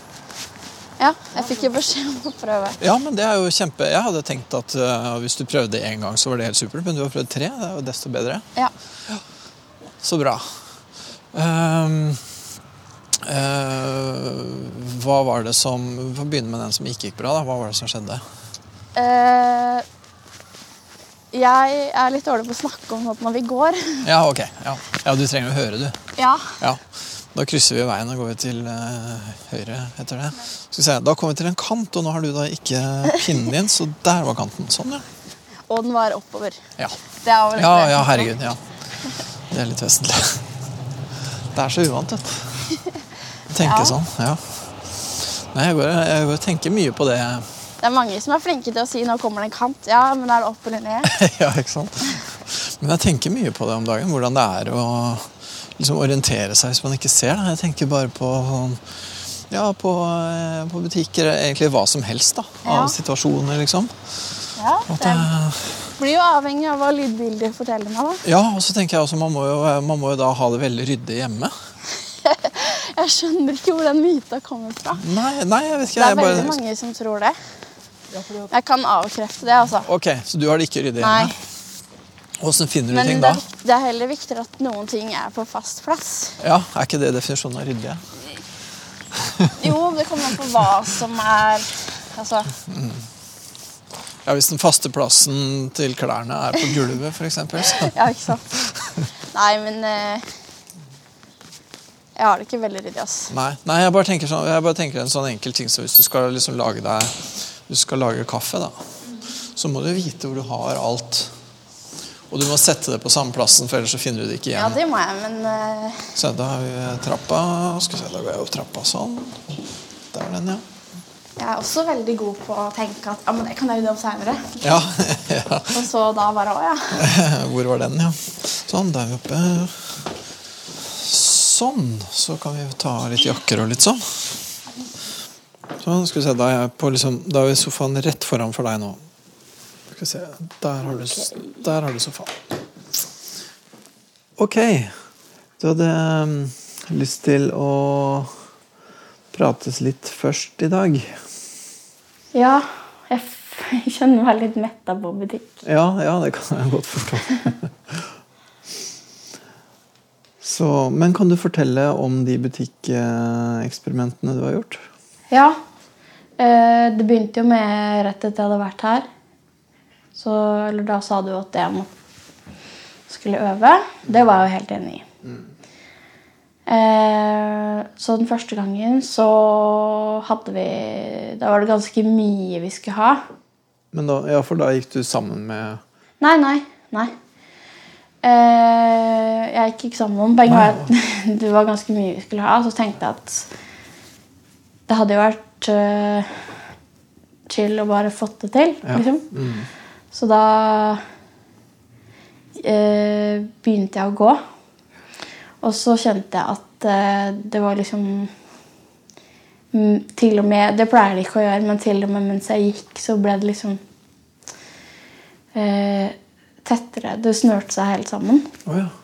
ja, jeg fikk jo beskjed om å prøve. ja, men det er jo kjempe Jeg hadde tenkt at eh, hvis du prøvde én gang, så var det helt supert. Men du har prøvd tre. Det er jo desto bedre. Ja. Så bra. Ehm, eh, hva var det som Vi får begynne med den som ikke gikk bra. da Hva var det som skjedde? Eh, jeg er litt dårlig på å snakke om sånt når vi går. Ja, ok. Ja, ja du trenger å høre, du. Ja. Ja, da krysser vi veien og går vi til eh, høyre etter det. Skal vi se, Da kom vi til en kant, og nå har du da ikke pinnen din, så der var kanten. Sånn, ja. Og den var oppover. Ja, Det er vel ja, ja herregud. ja. Det er litt vesentlig. Det er så uvant, vet du. Å Tenke Ja. sånn. Ja. Nei, jeg går, jeg går og tenker mye på det. Det er mange som er flinke til å si 'nå kommer det en kant'. Ja, men er det opp eller ned? ja, ikke sant? Men jeg tenker mye på det om dagen, hvordan det er å liksom orientere seg hvis man ikke ser. Da. Jeg tenker bare på sånn ja, på, eh, på butikker, egentlig hva som helst da, av Ja. situasjoner, liksom. Ja, At, det eh, blir jo avhengig av hva lydbildet forteller meg. da. ja, og så tenker jeg også, man må, jo, eh, man må jo da ha det veldig ryddig hjemme. Jeg skjønner ikke hvor den myta kommer fra. Nei, nei, jeg vet Det ikke. er Jeg bare, veldig mange som tror det. Jeg kan avkrefte det, altså. ok, så du har det ikke ryddig Nei. hjemme. Åssen finner du Men ting da? det er, vikt- det er heller viktigere at noen ting er på fast plass. Ja, Er ikke det definisjonen av ryddig? Jo, det kommer an på hva som er Altså, Ja, Hvis den faste plassen til klærne er på gulvet, f.eks., så ja, ikke sant? Nei, men eh, Jeg har det ikke veldig ryddig, ass. Nei, nei jeg, bare tenker sånn, jeg bare tenker en sånn enkel ting som hvis du skal liksom lage deg Du skal lage kaffe, da. Så må du vite hvor du har alt. Og du må sette det på samme plassen, for ellers så finner du det ikke Ja, igjen. det må jeg, men eh, Se, da har vi trappa. Skal vi se, da går jeg opp trappa sånn. Der er den, ja. jeg er også veldig god på å tenke at ja, men det kan jeg rydde opp seinere. Ja, ja. Og så da bare å ja. Hvor var den, ja? Sånn, der vi oppe. Sånn. Så kan vi ta litt jakker og litt sånn. Sånn, skal vi se. Da er, jeg på liksom, da er vi sofaen rett foran for deg nå. Skal vi se. Der har du, s- der har du sofaen. Ok. Du hadde mm, lyst til å prates litt først i dag. Ja, jeg, f jeg kjenner meg litt metta på butikk. Ja, ja, det kan jeg godt forstå. Så, men kan du fortelle om de butikkeeksperimentene du har gjort? Ja. Eh, Det begynte jo med rett etter jeg hadde vært her. Så, eller da sa du at jeg må, skulle øve. Det var jeg jo helt enig i. Eh, Så den første gangen så hadde vi Da var det ganske mye vi skulle ha. Men da, ja, for da gikk du sammen med Nei, nei, nei. Eh, jeg gikk ikke sammen med ham. Poenget var at det var ganske mye vi skulle ha. Så tenkte jeg at det hadde jo vært eh, chill å bare fått det til. Ja. Liksom. Mm. Så da eh, begynte jeg å gå. Og så kjente jeg at eh, det var liksom mm, Til og med Det pleier det ikke å gjøre, men til og med mens jeg gikk, så ble det liksom eh, tettere. Det snørte seg helt sammen Å ja.